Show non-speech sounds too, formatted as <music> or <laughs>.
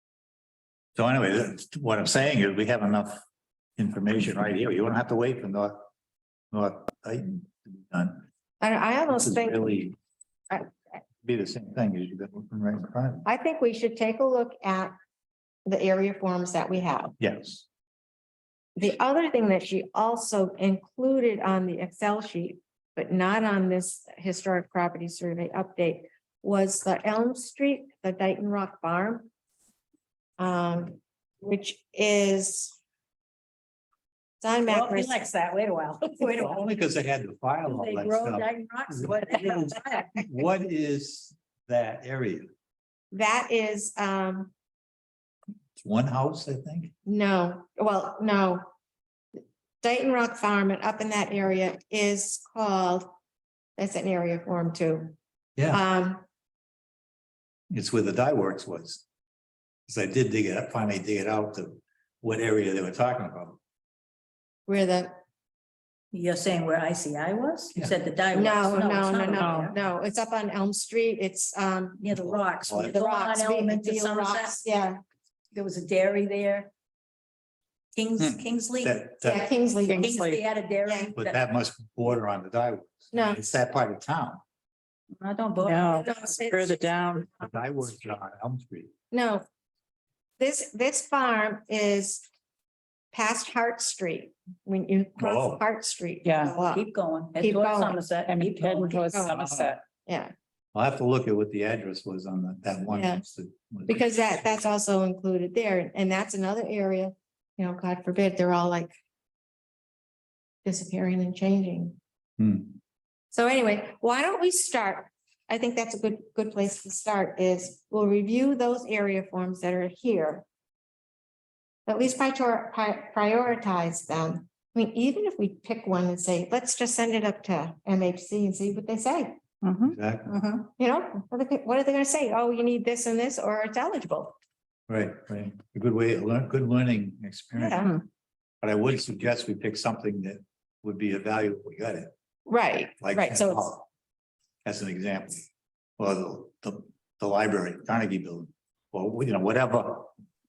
So anyway, that's- what I'm saying is we have enough information right here. You don't have to wait for North, North Dayton to be done. I I This almost is think, really I- be the same thing as you've been looking right in front. of you. I think we should take a look at the area forms that we have. Yes, The other thing that she also included on the Excel sheet, but not on this historic property survey update, was the Elm Street, the Dayton Rock Farm. um, which is Don Well, Macris, relax that, wait a while. <laughs> Wait a Well, while. only because they had to file Do all They that grow stuff. diamond rocks? What is, <laughs> what is that area? that is, um, It's one house, I think. no, well, no. Dayton Rock Farm and up in that area is called, that's an area form too. Yeah, Um, it's where the dye works was. Because I did dig it up, finally dig it out to what area they were talking about. where the You're saying where ICI was? You Yeah. said the die. No, no, no, no, no, it's up on Elm Street, it's um, Near the rocks. Well, when you the go on rocks, we- Elm into the Somerset. rocks, yeah, There was a dairy there. Kings, Hmm. Kingsley. That, yeah, that, Kingsley, Kingsley had a dairy. but that must border on the dye. Works. no. It's that part of town. I don't. vote. No, it's- further down. The dye works are on Elm Street. No. This, this farm is past Hart Street, when you Oh. cross Hart Street. Yeah. go up. Keep going. Head Keep towards going. Somerset. And keep heading going. towards Oh. Somerset. Yeah, I'll have to look at what the address was on that- that one. Yeah. house that was- because that, that's also included there, and that's another area, you know, God forbid, they're all like disappearing and changing. Hmm. So anyway, why don't we start? I think that's a good, good place to start is we'll review those area forms that are here. At least prior- pri- prioritize them. I mean, even if we pick one and say, let's just send it up to MHC and see what they say. Mhm. Exactly, Mhm. You know, what are they, what are they gonna say? Oh, you need this and this, or it's eligible. right, right. A good way, a lear- good learning experience. Yeah. But I would suggest we pick something that would be a value if we got it, Right, like. right, so it's, Hall, As an example, or the, the, the library, Carnegie Building, or, you know, whatever